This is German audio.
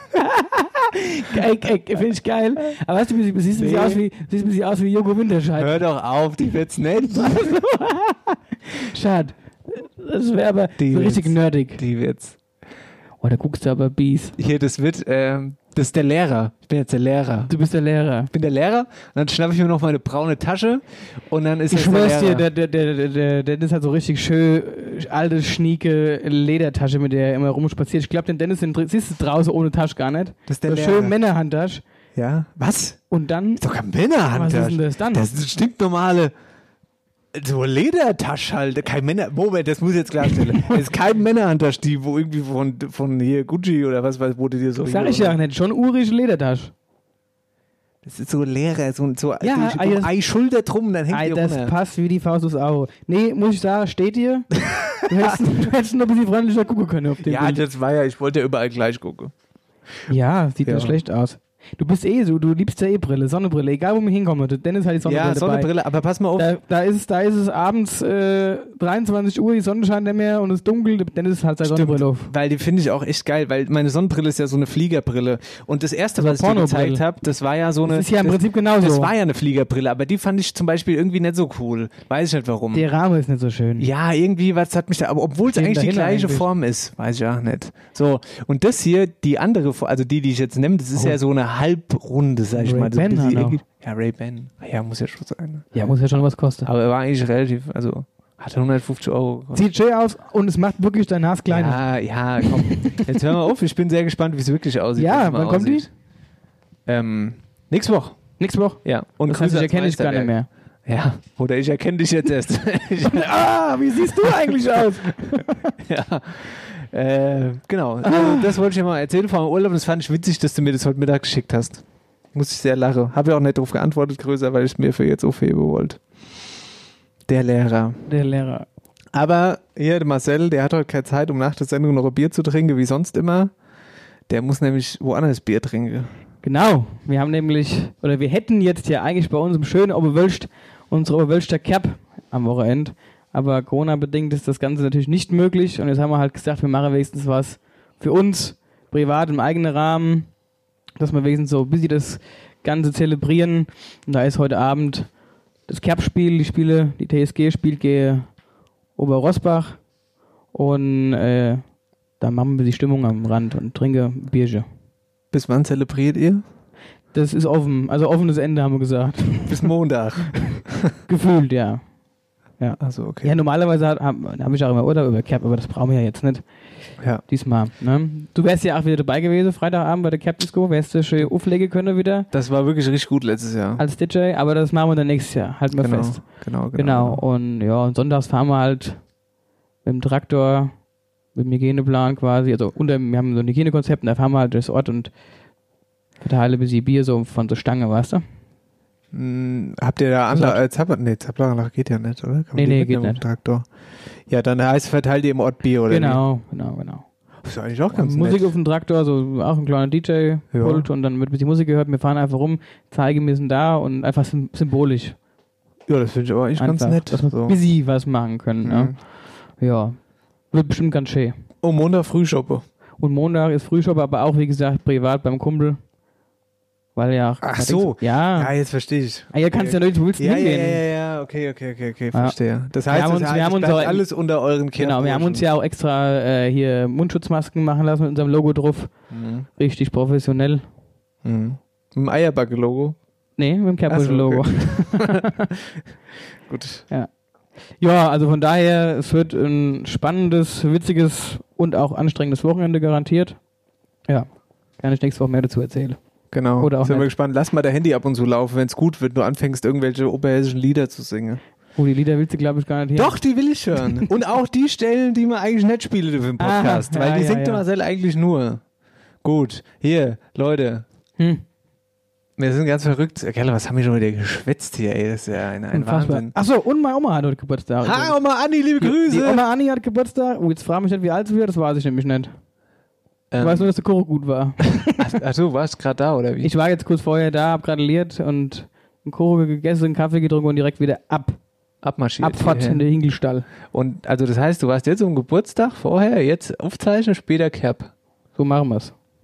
Eck, eck, finde ich geil. Aber weißt du, sie siehst ein bisschen Nee. aus wie, siehst ein bisschen aus wie Jogo Winterscheid. Hör doch auf, die wird's nicht. Schade. Das wäre aber Die so richtig wird's. nerdig. Die wird's. Oh, da guckst du aber Bies. Hier, das wird, ähm, das ist der Lehrer. Ich bin jetzt der Lehrer. Du bist der Lehrer. Ich bin der Lehrer, und dann schnappe ich mir noch meine braune Tasche und dann ist Ich das der schwör's dir, Lehrer. der, der, der, der, der Dennis hat so richtig schön äh, alte, schnieke Ledertasche, mit der er immer rumspaziert. Ich glaube, den Dennis den, siehst du draußen ohne Tasche gar nicht. Das ist der so Lehrer. schön Männerhandtasche. ja. Was? Und dann, Ist doch kein Männerhand. was ist denn das dann? Das ist eine stinknormale so Ledertasche halt, kein Männer, Moment, das muss ich jetzt klarstellen. es ist kein Männerhandtasche, die wo irgendwie von, von hier Gucci oder was weiß, wurde dir so. Sag ich ja nicht, schon urige Ledertasche. Das ist so leerer, so, so Ja, so- Ei, das- Ei Schulter drum, dann hängt Ei, die das runter. passt wie die Faust aufs Auge. Nee, muss ich sagen, steht ihr? Du hättest, du hättest noch ein bisschen freundlicher gucken können auf dem Ja, Bild. das war ja, ich wollte ja überall gleich gucken. Ja, sieht Ja. das schlecht aus. Du bist eh so, du liebst ja eh Brille, Sonnenbrille, egal wo wir hinkommen. Der Dennis hat die Sonnenbrille Ja, dabei. Sonnenbrille, aber pass mal auf. Da, da, ist, es- da ist es abends äh, 23 Uhr, die Sonne scheint nicht mehr und es ist dunkel, der Dennis hat seine Sonnenbrille auf. Weil die finde ich auch echt geil, weil meine Sonnenbrille ist ja so eine Fliegerbrille. Und das erste, Das was ist ich dir eine gezeigt Pornobrille. habe, das war ja so eine. Das ist ja im das, Prinzip genauso. Das war ja eine Fliegerbrille, aber die fand ich zum Beispiel irgendwie nicht so cool. Weiß ich nicht warum. Der Rahmen ist nicht so schön. ja, irgendwie was hat mich da, aber obwohl es Hm. Stehen eigentlich die dahinter gleiche eigentlich. Form ist, weiß ich auch nicht. So, und das hier, die andere, Fo- also die, die ich jetzt nehme, das ist Oh. ja so eine halbrunde, sag ich mal. So ein Ray-Ban bisschen hat auch. irgendwie- Ja, Ray-Ban. Ja, muss ja schon sein. Ah Ja, ne? muss ja schon was kosten. Aber er war eigentlich relativ, also hatte 150 Euro. gekostet. Sieht schön aus und es macht wirklich dein Nas kleiner. Ja, ja, komm. Jetzt hören wir auf. Ich bin sehr gespannt, wie es wirklich aussieht. Ja, wenn es mal wann kommt die? aussieht. Ähm, nächste Woche. Nächste Woche. Ja. Und das heißt, ich Grüße erkenne ans dich gar nicht mehr. Meisterwerk. Ja. Oder ich erkenne dich jetzt erst. Ah, wie siehst du eigentlich aus? ja. Äh, genau. Also, das wollte ich dir mal erzählen vor dem Urlaub. Und das fand ich witzig, dass du mir das heute Mittag geschickt hast. Muss ich sehr lachen. Habe ja auch nicht darauf geantwortet, größer, weil ich mir für jetzt aufheben wollte. Der Lehrer. Der Lehrer. Aber hier, der Marcel, der hat heute keine Zeit, um nach der Sendung noch ein Bier zu trinken, wie sonst immer. Der muss nämlich woanders Bier trinken. Genau, wir haben nämlich, oder wir hätten jetzt hier eigentlich bei uns im schönen Oberwölsch unsere Oberwölschter Cap am Wochenende. Aber Corona-bedingt ist das Ganze natürlich nicht möglich. Und jetzt haben wir halt gesagt, wir machen wenigstens was für uns, privat, im eigenen Rahmen, dass wir wenigstens so busy das Ganze zelebrieren. Und da ist heute Abend das Cap-Spiel, die Spiele, die TSG spielt gegen Oberrosbach. Und äh, da machen wir die Stimmung am Rand und trinke Bierchen. Bis wann zelebriert ihr? Das ist offen. Also offenes Ende haben wir gesagt. Bis Montag. Gefühlt, ja. Also okay. Ja, normalerweise habe hab ich auch immer Urlaub über Cap, aber das brauchen wir ja jetzt nicht. Ja. Diesmal. Ne? Du wärst ja auch wieder dabei gewesen, Freitagabend bei der Cap Disco. Wärst du schön auflegen können wieder Das war wirklich richtig gut letztes Jahr. als DJ, aber das machen wir dann nächstes Jahr. Halten wir genau, Also, fest. genau, genau. Genau. Und ja, und sonntags fahren wir halt mit dem Traktor, mit dem Hygieneplan quasi. Also unter, wir haben so ein Hygienekonzept und da fahren wir halt durchs Ort und verteile ein bisschen Bier so von so Stange, weißt du? Hm, habt ihr da andere als Zapper? Nee, Zappelanlach geht ja nicht, oder? Kann man Nee, die nee, mitnehmen geht mit dem nicht. Traktor. Ja, dann heißt verteilt ihr im Ort Bier, oder? genau, genau, genau. Wie? Das ist eigentlich auch ganz Ähm, Musik nett. auf dem Traktor, so auch ein kleiner DJ-Pult und dann wird ein bisschen Musik gehört. Wir fahren einfach rum, zeigen, wir sind da und einfach sym symbolisch. Ja, das finde ich aber eigentlich Einfach, ganz nett. Dass wir So. busy was machen können. Mhm. Ne? Ja, wird bestimmt ganz schön. Oh, Montag früh shoppen. Und Montag ist Frühschoppe, aber auch, wie gesagt, privat beim Kumpel. Weil ja. auch- Ach so. Ja. Ja, jetzt verstehe ich. Ah, Hier kannst du ja nicht, wo willst du Ja, ja, hingehen? ja, ja, okay, okay, okay, okay, Ja. verstehe. Das heißt, haben es uns- wir heißt, haben uns bleibt aber- alles unter euren Kindern. Genau, wir haben uns ja auch extra äh, hier Mundschutzmasken machen lassen mit unserem Logo drauf. Mhm. Richtig professionell. Mhm. Mit dem Eierbacke-Logo. Nee, mit dem Ach so, Capuchin-Logo. okay. Gut. Ja, also von daher, es wird ein spannendes, witziges und auch anstrengendes Wochenende garantiert. Ja, kann ich nächste Woche mehr dazu erzählen. Genau. Oder auch Sind wir nicht. gespannt. Lass mal dein Handy ab und zu laufen, wenn es gut wird. Du anfängst, irgendwelche oberhessischen Lieder zu singen. Oh, die Lieder willst du, glaube ich, gar nicht hören. Doch, die will ich hören. und auch die Stellen, die man eigentlich nicht spielen dürfen im Ah, Podcast. weil ja, die ja, singt ja. der Marcel eigentlich nur. Gut. Hier, Leute. Hm, Wir sind ganz verrückt. Kerle, was haben wir schon wieder geschwätzt hier, ey? Das ist ja ein, ein unfassbar. Wahnsinn. Achso, und meine Oma hat heute Geburtstag. Ha, oh, Oma Anni, liebe Grüße. Die Oma Anni hat Geburtstag. Oh, jetzt frage mich nicht, wie alt sie wird, das weiß ich nämlich nicht. Ich Ähm, weiß nur, dass der Koro gut war. Hm. Ach so, warst gerade da, oder wie? Ich war jetzt kurz vorher da, hab gratuliert und einen Koro gegessen, einen Kaffee getrunken und direkt wieder ab. Abmarschiert. Abfahrt hierher. in den Hinkelstall. Und also das heißt, du warst jetzt am Geburtstag vorher, jetzt aufzeichnen, später Cap. So machen wir's.